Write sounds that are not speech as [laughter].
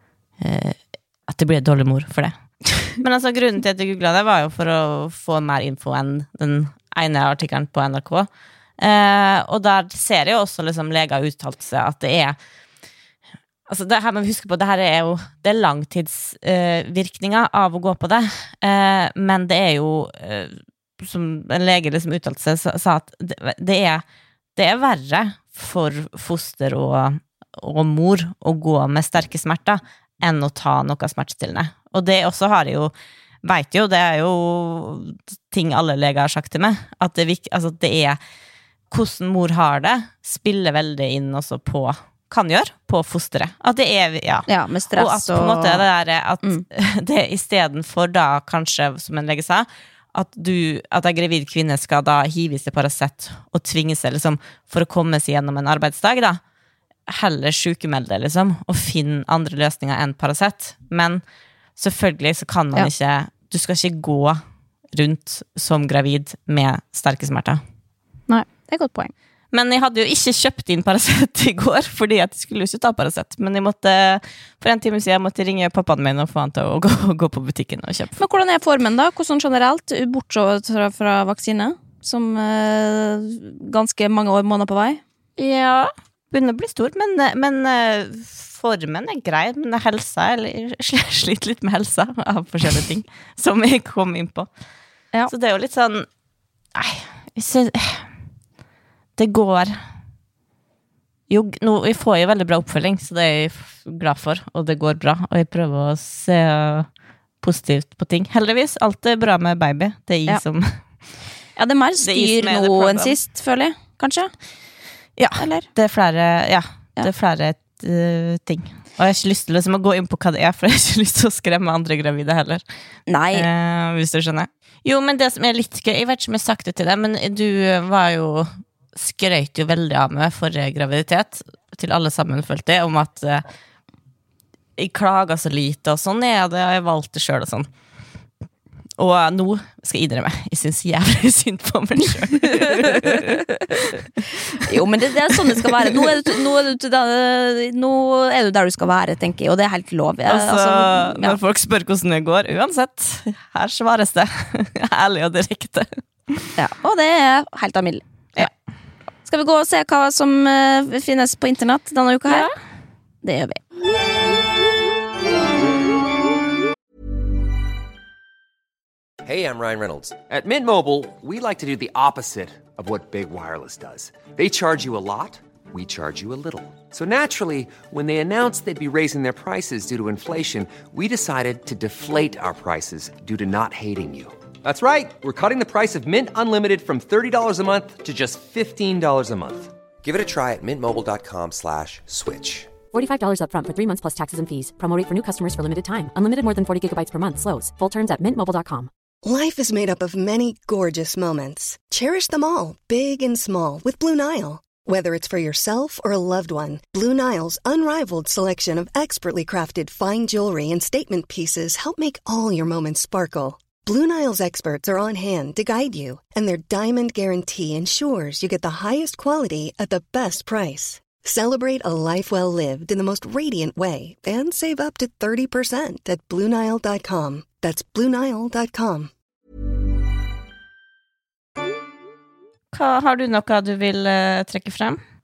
eh, At det blir dårlig mor for det. [laughs] Men altså, grunnen til at jeg googla det, var jo for å få mer info enn den ene artikkelen på NRK. Eh, og der ser jeg også liksom leger uttalt seg at det er Altså det her må vi huske på, det her er jo Det er langtidsvirkninger av å gå på det, eh, men det er jo eh, Som en lege liksom uttalte seg, sa, sa at det, det, er, det er verre for foster og, og mor å gå med sterke smerter enn å ta noe smertestillende. Og det også har jeg jo Veit jo, det er jo ting alle leger har sagt til meg, at det, altså, det er hvordan mor har det, spiller veldig inn også på Kan gjøre på fosteret. At det er Ja. Ja, med Og at stress på en måte det der at Mm. [laughs] det istedenfor da kanskje, som en lege sa, at du, at ei gravid kvinne skal da hives til Paracet og tvinge seg liksom for å komme seg gjennom en arbeidsdag, da. Heller sjukemelde liksom, og finne andre løsninger enn Paracet. Men selvfølgelig så kan man Ja. ikke Du skal ikke gå rundt som gravid med sterke smerter. Nei, det er et godt poeng. Men jeg hadde jo ikke kjøpt inn Paracet [laughs] i går, fordi jeg skulle jo ikke ta Paracet. Men jeg måtte, for en time siden jeg måtte ringe pappaen min og få han til å gå, [laughs] gå på butikken og kjøpe. Men hvordan er formen, da? Hvordan generelt, bortsett fra, fra vaksine? Som eh, ganske mange år måneder på vei? Ja, begynner å bli stor, men, men eh, formen er grei. Men helsa [laughs] Jeg sliter litt med helsa av forskjellige ting [laughs] som jeg kom inn på. Ja. Så det er jo litt sånn Nei, jeg det går jo, nå, jeg får jo veldig bra oppfølging, så det er jeg glad for, og det går bra. Og jeg prøver å se positivt på ting. Heldigvis. Alt er bra med baby. Det er jeg Ja. som Ja, det er mer [laughs] styr nå enn sist, føler jeg. Kanskje? Ja. Eller? Det er flere Ja, det er flere uh, ting. Og jeg har ikke lyst til liksom, å gå inn på hva det er, for jeg har ikke [laughs] lyst til å skremme andre gravide heller. Nei. Eh, hvis du skjønner. Jo, men det som er litt gøy Jeg vet ikke om jeg har sagt det til deg, men du var jo Skrøt jo veldig av meg forrige graviditet, til alle sammen, følte jeg, om at eh, jeg klaga så lite, og sånn det, og jeg valgte sjøl og sånn. Og nå skal jeg innrømme, jeg syns jævlig synd på meg sjøl. [laughs] Jo, men det, det er sånn det skal være. Nå er, du, nå, er du, nå er du der du skal være, tenker jeg, og det er helt lov. Jeg, Altså, altså, ja. Når folk spør hvordan det går, uansett, her svares det. [laughs] Ærlig og direkte. Ja, og det er helt alminnelig. Ja. Skal vi gå og se hva som eh, finnes på internett denne uka her? Det gjør vi. Hey, I'm Ryan Reynolds. At Mint Mobile, we like to do the opposite of what Big Wireless does. They charge you a lot, we charge you a little. So naturally, when they announced they'd be raising their prices due to inflation, we decided to deflate our prices due to not hating you. That's right. We're cutting the price of Mint Unlimited from $30 a month to just $15 a month. Give it a try at mintmobile.com slash switch. $45 upfront for three months plus taxes and fees. Promo for new customers for limited time. Unlimited more than 40 gigabytes per month. Slows. Full terms at mintmobile.com. Life is made up of many gorgeous moments. Cherish them all, big and small, with Blue Nile. Whether it's for yourself or a loved one, Blue Nile's unrivaled selection of expertly crafted fine jewelry and statement pieces help make all your moments sparkle. Blue Nile's experts are on hand to guide you, and their diamond guarantee ensures you get the highest quality at the best price. Celebrate a life well lived in the most radiant way and save up to 30% at BlueNile.com. That's BlueNile.com. Hva, har du noe du vil uh, trekke frem?